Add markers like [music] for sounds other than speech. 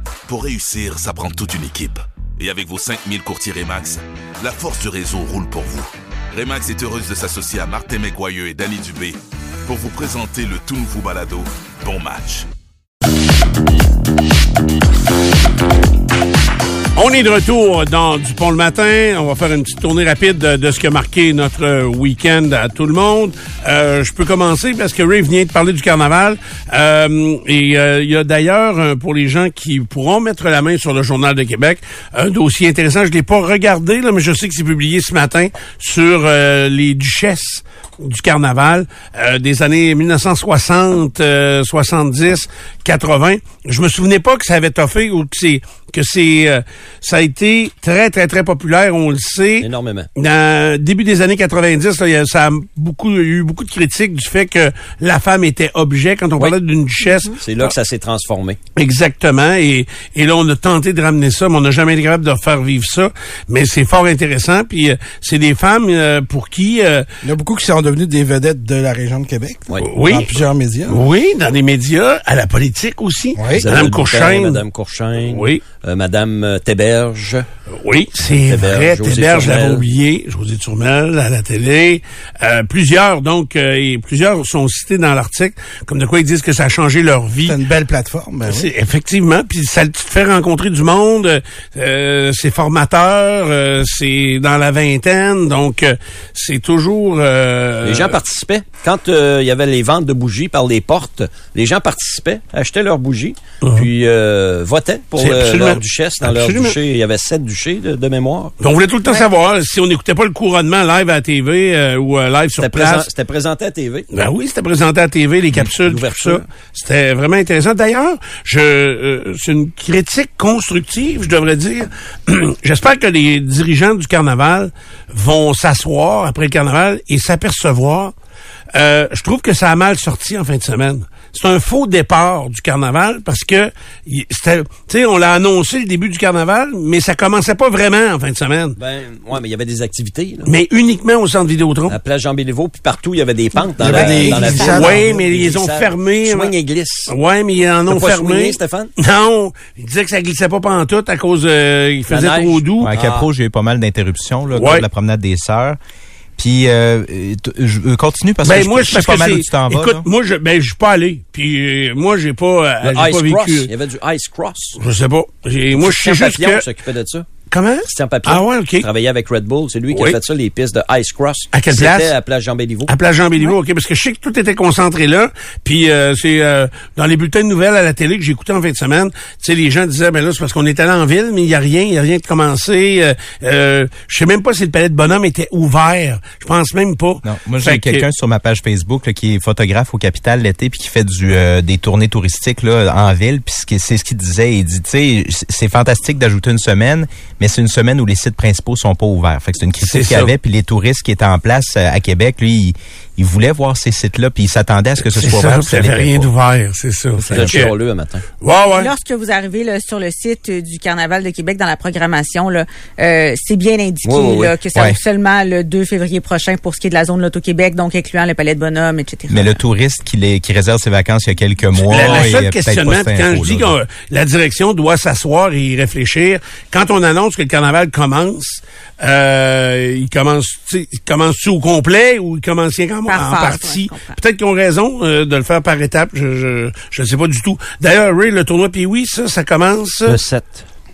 pour réussir, ça prend toute une équipe. Et avec vos 5000 courtiers Remax, la force du réseau roule pour vous. Remax est heureuse de s'associer à Martin McGuire et Danny Dubé pour vous présenter le tout nouveau balado Bon Match. On est de retour dans Du Pont le matin. On va faire une petite tournée rapide de, ce qui a marqué notre week-end à tout le monde. Euh, je peux commencer parce que Ray vient de parler du carnaval. Euh, et euh, il y a d'ailleurs, pour les gens qui pourront mettre la main sur le Journal de Québec, un dossier intéressant. Je l'ai pas regardé, là, mais je sais que c'est publié ce matin sur les duchesses du carnaval euh, des années 1960, 70, 80. Je me souvenais pas que ça avait toffé ou que c'est que c'est euh, ça a été très très très populaire, on le sait. Énormément. Dans début des années 90, là, il y a, ça a beaucoup il y a eu beaucoup de critiques du fait que la femme était objet quand on parlait d'une duchesse. C'est là que ça s'est transformé. Exactement. Et, et là, on a tenté de ramener ça, mais on n'a jamais été capable de faire vivre ça. Mais c'est fort intéressant. Puis euh, c'est des femmes euh, pour qui... euh, Il y a beaucoup qui sont devenus des vedettes de la région de Québec. Oui. Oui. Dans plusieurs médias. oui, dans les médias, à la politique aussi. Oui. Isabelle Madame Boutin, Courchaine. Madame Courchaine. Oui. euh, Madame euh, Théberge. Oui, c'est Théberge, vrai. José Théberge, je l'avais Turmel. oublié. José Turmel à la télé. Euh, plusieurs, donc, euh, et plusieurs sont cités dans l'article, comme de quoi ils disent que ça a changé leur vie. C'est une belle plateforme. ben oui. Effectivement, puis ça te fait rencontrer du monde, euh, c'est formateur, euh, c'est dans la vingtaine, donc euh, c'est toujours euh, Les gens participaient. Quand euh, il y avait les ventes de bougies par les portes, les gens participaient, achetaient leurs bougies, puis euh, votaient pour le- leur duchesse dans leur duché. Il y avait sept duchés de, de mémoire. on voulait tout le temps savoir si on n'écoutait pas le couronnement live à la TV euh, ou euh, live sur présent- place. c'était présenté à TV. Ben oui, c'était présenté à TV, les capsules, tout ça. C'était vraiment intéressant. D'ailleurs, je euh, c'est une critique constructive, je devrais dire. [clears throat] J'espère que les dirigeants du carnaval vont s'asseoir après le carnaval et s'apercevoir. Euh, je trouve que ça a mal sorti en fin de semaine. C'est un faux départ du carnaval parce que c'était, tu sais, on l'a annoncé le début du carnaval, mais ça commençait pas vraiment en fin de semaine. Ben, ouais, mais il y avait des activités. Là. Mais uniquement au centre Vidéotron. À la place Jean-Béliveau, puis partout, il y avait des pentes dans Il y la, avait des dans la glissades. ville. Oui, mais Des ils ont fermé. Swing et glisse. Ouais, mais ils en ont pas fermé. swingé, Stéphane? [laughs] Non, il disait que ça glissait pas pantoute à cause euh, il faisait trop doux. Ouais, à Capro, j'ai eu pas mal d'interruptions là, Ouais. de la promenade des sœurs. Puis euh, euh, t- je euh, continue parce que Ben je, moi, je parce pas mal où tu t'en vas. Écoute, là. moi je ben je suis pas allé. Puis euh, moi j'ai pas euh, j'ai pas Ice Cross. vécu. Il y avait du Ice Cross. Je sais pas. Moi je sais juste que s'occupait de ça? Comment? Christian Papillon. Ah ouais, OK. Il travaillait avec Red Bull. C'est lui qui a fait ça, les pistes de Ice Cross. À quelle C'était place? à Place Jean-Béliveau. À Place Jean-Béliveau, OK, parce que je sais que tout était concentré là. Puis euh, c'est euh, dans les bulletins de nouvelles à la télé que j'ai écouté en fin de semaine. Tu sais, les gens disaient, ben là, c'est parce qu'on est allé en ville, mais il y a rien, il y a rien de commencé. Euh, euh, je sais même pas si le palais de bonhomme était ouvert. Je pense même pas. Non, moi j'ai que- quelqu'un sur ma page Facebook là, qui est photographe au Capital l'été puis qui fait du euh, des tournées touristiques là en ville puis c'est ce qu'il disait il dit tu sais c'est- c'est fantastique d'ajouter une semaine mais c'est une semaine où les sites principaux sont pas ouverts. Fait que c'est une critique qu'il y avait puis les touristes qui étaient en place euh, à Québec lui il, il voulait voir ces sites là puis il s'attendait à ce que ce C'est soit ça, ouvert. ça l'était rien d'ouvert, c'est ça. Que- chialeux un matin. Ouais, ouais. Lorsque vous arrivez là, sur le site euh, du Carnaval de Québec dans la programmation, là, euh, c'est bien indiqué là, que ça Ouais. ouvre seulement le 2 février prochain pour ce qui est de la zone Loto-Québec, donc incluant le Palais de Bonhomme, etc. Mais le touriste qui, les, qui réserve ses vacances il y a quelques mois, La, la il seule questionnement, quand je dis que la direction doit s'asseoir et y réfléchir, quand on annonce que le carnaval commence, euh, il commence, tu sais, il commence-tu au complet ou il commence rien en, Par en phase, partie? ouais. Peut-être qu'ils ont raison euh, de le faire par étapes, je je, je sais pas du tout. D'ailleurs, Ray, le tournoi puis oui, ça, ça commence Le 7.